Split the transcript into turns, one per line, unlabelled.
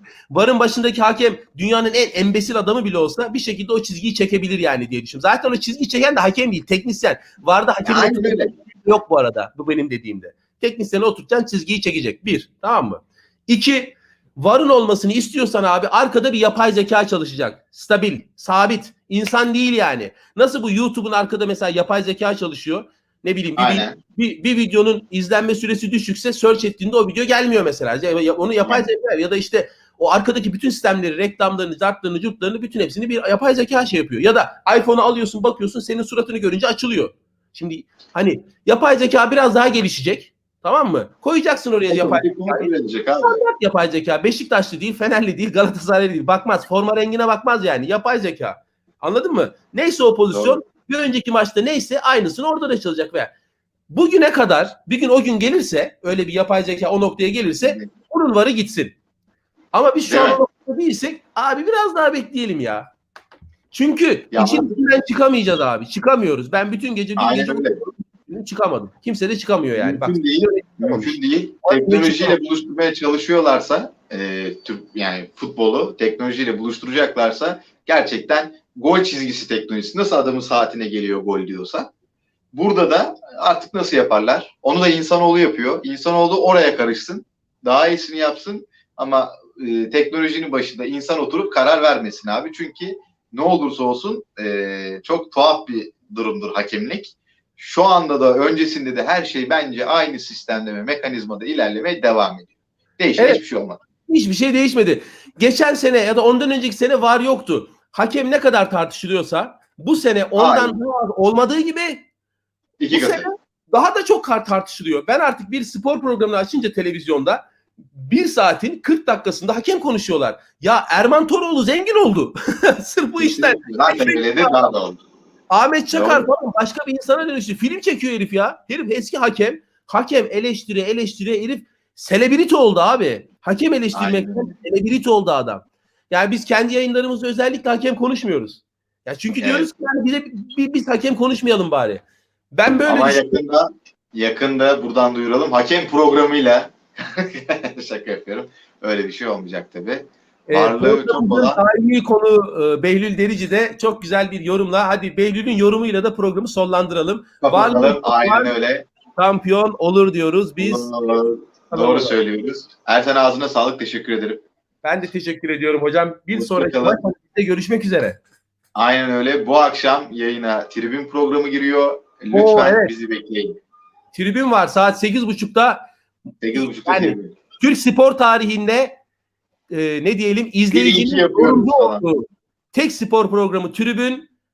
Varın başındaki hakem dünyanın en embesil adamı bile olsa bir şekilde o çizgiyi çekebilir yani diye düşünüyorum. Zaten o çizgiyi çeken de hakem değil, teknisyen. Varda hakem
öyle.
yok bu arada. Bu benim dediğimde. Teknisyeni oturtacaksın çizgiyi çekecek. Bir. Tamam mı? İki. Varın olmasını istiyorsan abi arkada bir yapay zeka çalışacak. Stabil, sabit. insan değil yani. Nasıl bu YouTube'un arkada mesela yapay zeka çalışıyor. Ne bileyim bir, bir, bir videonun izlenme süresi düşükse search ettiğinde o video gelmiyor mesela. Onu yapay zeka ya da işte o arkadaki bütün sistemleri, reklamlarını, zartlarını, curtlarını bütün hepsini bir yapay zeka şey yapıyor. Ya da iPhone'u alıyorsun bakıyorsun senin suratını görünce açılıyor. Şimdi hani yapay zeka biraz daha gelişecek. Tamam mı? Koyacaksın oraya yapay
edecek abi.
Standart yapay zeka. Beşiktaşlı değil, Fenerli değil, Galatasaraylı değil. Bakmaz. Forma rengine bakmaz yani. Yapay zeka. Anladın mı? Neyse o pozisyon bir önceki maçta neyse aynısını orada da çalacak ve bugüne kadar bir gün o gün gelirse öyle bir yapay zeka o noktaya gelirse onun varı gitsin. Ama biz şu an
Evet.
noktada değilsek abi biraz daha bekleyelim ya. Çünkü
Ya
için içinden çıkamayacağız abi. Çıkamıyoruz. Ben bütün gece dün gece
öyle.
Uyudum, çıkamadım. Kimse de çıkamıyor yani. Bak,
Mümkün değil. Mümkün değil. Teknolojiyle buluşturmaya çalışıyorlarsa e, Türk yani futbolu teknolojiyle buluşturacaklarsa gerçekten gol çizgisi teknolojisi nasıl adamın saatine geliyor gol diyorsa burada da artık nasıl yaparlar? Onu da insanoğlu yapıyor. İnsanoğlu oraya karışsın. Daha iyisini yapsın ama e, teknolojinin başında insan oturup karar vermesin abi. Çünkü ne olursa olsun e, çok tuhaf bir durumdur hakemlik. Şu anda da öncesinde de her şey bence aynı sistemde ve mekanizmada ilerlemeye devam ediyor. Değişen
Evet.
hiçbir şey olmadı.
Hiçbir şey değişmedi. Geçen sene ya da ondan önceki sene var yoktu. Hakem ne kadar tartışılıyorsa bu sene ondan
Aynen.
daha az olmadığı gibi
İki
bu
katı.
sene daha da çok tartışılıyor. Ben artık bir spor programını açınca televizyonda bir saatin 40 dakikasında hakem konuşuyorlar. Ya Erman Toroğlu zengin oldu. Sırf bu işten.
Zaten daha da oldu.
Ahmet Çakar falan başka bir insana dönüştü. Film çekiyor herif ya. Herif eski hakem. Hakem eleştiri eleştiri herif selebriti oldu abi. Hakem eleştirmekten selebriti oldu adam. Yani biz kendi yayınlarımızda özellikle hakem konuşmuyoruz. Ya çünkü
Evet.
diyoruz ki yani bize bir, biz hakem konuşmayalım bari. Ben böyle
Ama yakında yakında buradan duyuralım. Hakem programıyla şaka yapıyorum. Öyle bir şey olmayacak tabii.
Ee,
Varlığı çok olan-
daimi konu e, Behlül Derici de çok güzel bir yorumla. Hadi Behlül'ün yorumuyla da programı sonlandıralım. Varlığı-
Aynen öyle.
Şampiyon olur diyoruz biz.
Doğru söylüyoruz. Ersen ağzına sağlık. Teşekkür ederim.
Ben de teşekkür ediyorum hocam. Bir
Hoşça
sonraki hakkında görüşmek üzere.
Aynen öyle. Bu akşam yayına tribün programı giriyor. Lütfen
Oo, evet.
bizi bekleyin.
Tribün var saat 8.30'da
8.30'da
Yani-
tribün.
Türk spor tarihinde e, ne diyelim
yapıyoruz
yorumcu olduğu tek spor programı Tribün